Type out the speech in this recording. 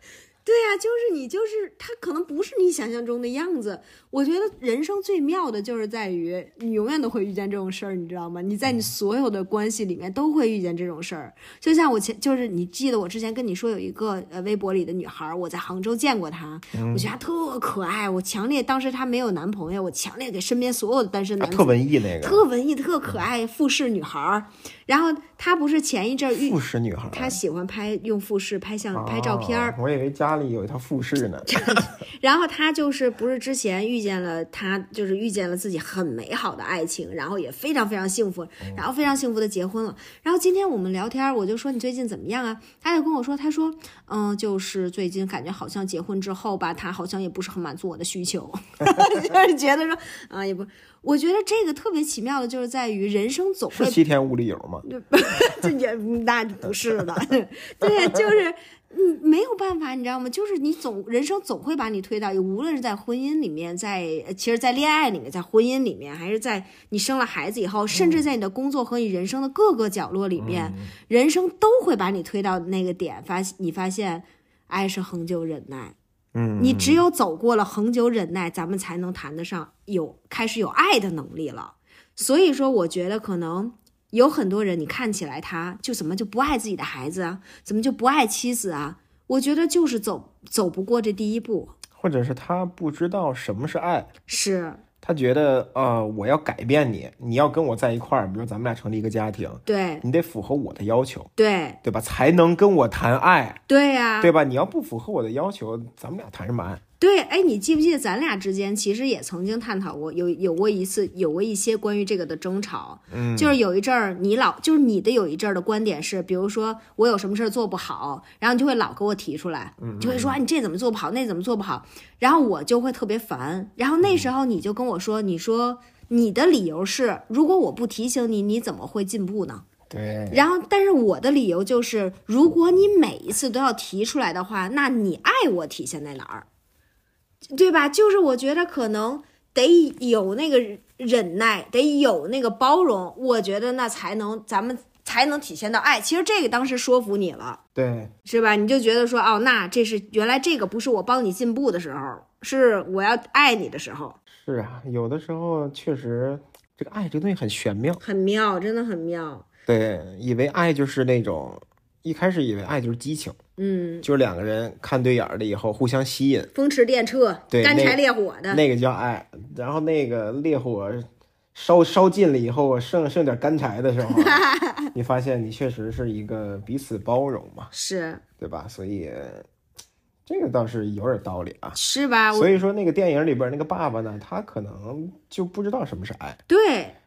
对呀、就是你，就是他，可能不是你想象中的样子。我觉得人生最妙的就是在于，你永远都会遇见这种事儿，你知道吗？你在你嗯所有的关系里面都会遇见这种事儿。就像我前，就是你记得我之前跟你说有一个呃微博里的女孩儿，我在杭州见过她，嗯我觉得她特可爱。我强烈当时她没有男朋友，我强烈给身边所有的单身啊男子特文艺那个特文艺、特可爱富士女孩儿。然后她不是前一阵儿遇富士女孩儿，她喜欢拍用富士拍相拍照片儿哦。我以为家里有一套富士呢。然后他就是不是之前遇见了他，就是遇见了自己很美好的爱情，然后也非常非常幸福，然后非常幸福的结婚了。然后今天我们聊天，我就说你最近怎么样啊？他就跟我说，他说，嗯，就是最近感觉好像结婚之后吧，他好像也不是很满足我的需求，就是觉得说啊，也不，我觉得这个特别奇妙的就是在于人生总会是七天无理由吗？这也那不是的， 对，就是嗯，没有办法，你知道吗？就是你总人生总会把你推到，无论是在婚姻里面，在呃其实，在恋爱里面，在婚姻里面，还是在你生了孩子以后，甚至嗯在你的工作和你人生的各个角落里面，人生都会把你推到那个点，发你发现。爱是恒久忍耐，嗯，你只有走过了恒久忍耐，咱们才能谈得上有开始有爱的能力了。所以说，我觉得可能有很多人，你看起来他就怎么就不爱自己的孩子啊，怎么就不爱妻子啊？我觉得就是走走不过这第一步，或者是他不知道什么是爱，是他觉得呃，我要改变你，你要跟我在一块儿，比如咱们俩成立一个家庭，对你得符合我的要求，对对吧？才能跟我谈爱，对呀、对吧？你要不符合我的要求，咱们俩谈什么爱？对，哎，你记不记得咱俩之间其实也曾经探讨过，有有过一次，有过一些关于这个的争吵。嗯，就是有一阵儿，你老就是你的有一阵儿的观点是，比如说我有什么事儿做不好，然后你就会老给我提出来，你就会说啊你这怎么做不好，那怎么做不好，然后我就会特别烦。然后那时候你就跟我说，你说。你的理由是，如果我不提醒你，你怎么会进步呢？对，然后，但是我的理由就是，如果你每一次都要提出来的话，那你爱我体现在哪儿，对吧？就是我觉得可能得有那个忍耐，得有那个包容，我觉得那才能咱们才能体现到爱。其实这个当时说服你了。对，是吧？你就觉得说，哦，那这是原来这个不是我帮你进步的时候，是我要爱你的时候，是啊，有的时候确实这个爱这个东西很玄妙。很妙，真的很妙。对，以为爱就是那种一开始以为爱就是激情，嗯，就是两个人看对眼儿了以后互相吸引，风驰电掣，对干那柴烈火的，那个叫爱。然后那个烈火烧烧尽了以后，剩剩点干柴的时 候啊，你发现你确实是一个彼此包容嘛，是对吧？所以这个倒是有点道理啊。是吧？我所以说那个电影里边那个爸爸呢，他可能就不知道什么是爱，对